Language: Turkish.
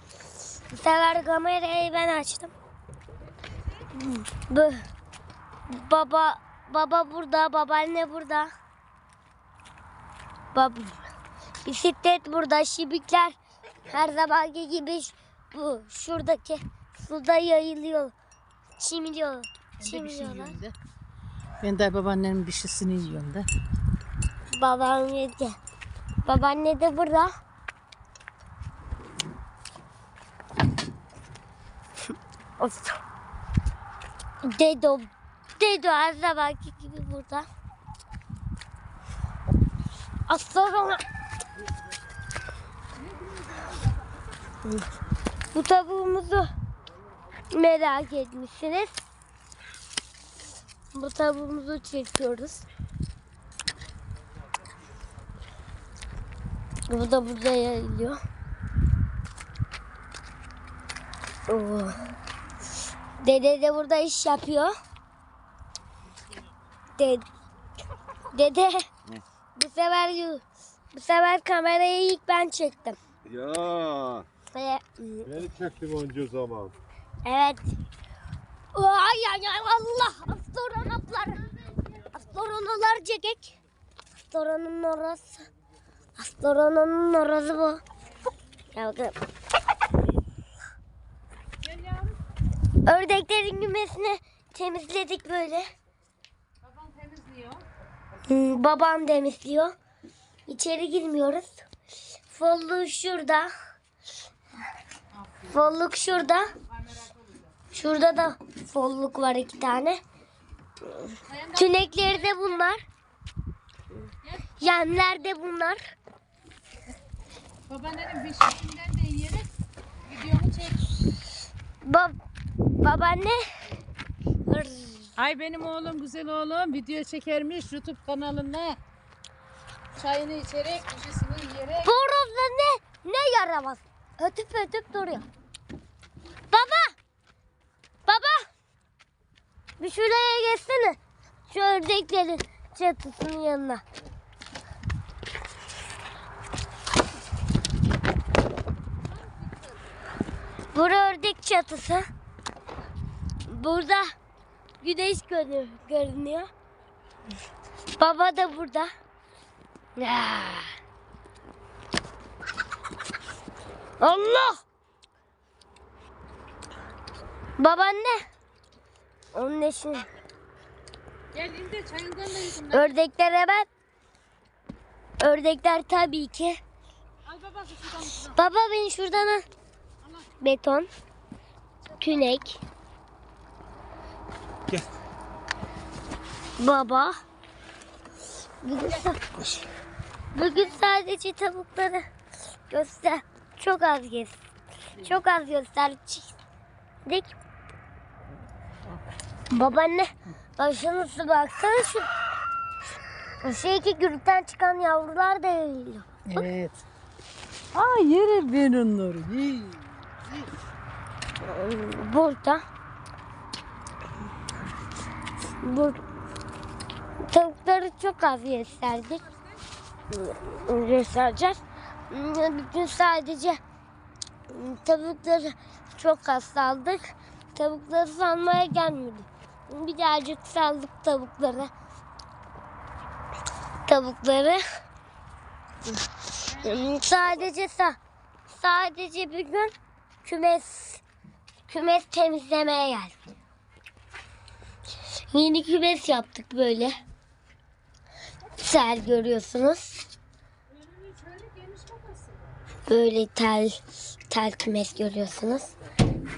Bu sefer kamerayı ben açtım. Bu, baba baba burada, babaanne burada. Bab, bisiklet burada, şibikler her zamanki gibi bu şuradaki suda yayılıyor. Çimiliyor. Şey Çimiliyorlar. da. Ben de babaannemin bir şeysini yiyorum da. Babaanne de. Babaanne de burada. Of. Dedo. Dedo her zamanki gibi burada. Sonra bu tavuğumuzu merak etmişsiniz. Bu tavuğumuzu çekiyoruz. Bu da burada yayılıyor. Oo. Dede de burada iş yapıyor. De Dede bu sefer bu sefer kamerayı ilk ben çektim. Ya Ve, beni çektim onca zaman. evet. Ay ay ay Allah astronotlar. Astronotlar çekek. Astronotun orası. Astronotun orası bu. Ya bakalım. Ördeklerin kümesini temizledik böyle. Babam temizliyor. Hmm, babam temizliyor. İçeri girmiyoruz. Folluk şurada. Folluk şurada. Şurada da folluk var iki tane. Tünekleri de bunlar. Yemler de bunlar. Babaannenin bir şeyinden de yiyerek videomu çek. Bab babaanne. Ay benim oğlum güzel oğlum video çekermiş YouTube kanalına. Çayını içerek, bir şeysini yiyerek. Horozla ne? Ne yaramaz? Ötüp ötüp duruyor. Baba! Baba! Bir şuraya geçsene. Şu ördeklerin çatısının yanına. Çatısı. Burada güneş görünüyor. görünüyor. Baba da burada. Ah. Allah! Babaanne. Onun eşini. Gel indir çayından da yudum. Ördekler hemen. Ördekler tabii ki. Al babası şuradan şuradan. Baba beni şuradan al. Beton. Tünek. Gel. Baba. Bugün, bugün sadece tavukları göster. Çok az göster. Çok az gösterdik. Babaanne. Başınızı baksana şu. Şey ki gürülten çıkan yavrular da yayılıyor. Evet. Ay yerim ben onları. Yiyeyim. Burada bu tavukları çok az gösterdik. Göstereceğiz. Bugün sadece tavukları çok az saldık. Tavukları salmaya gelmedik. Birazcık saldık tavukları. Tavukları. Sadece sa sadece bir gün kümes kümes temizlemeye geldim. Yeni kümes yaptık böyle. Güzel görüyorsunuz. Böyle tel tel kümes görüyorsunuz.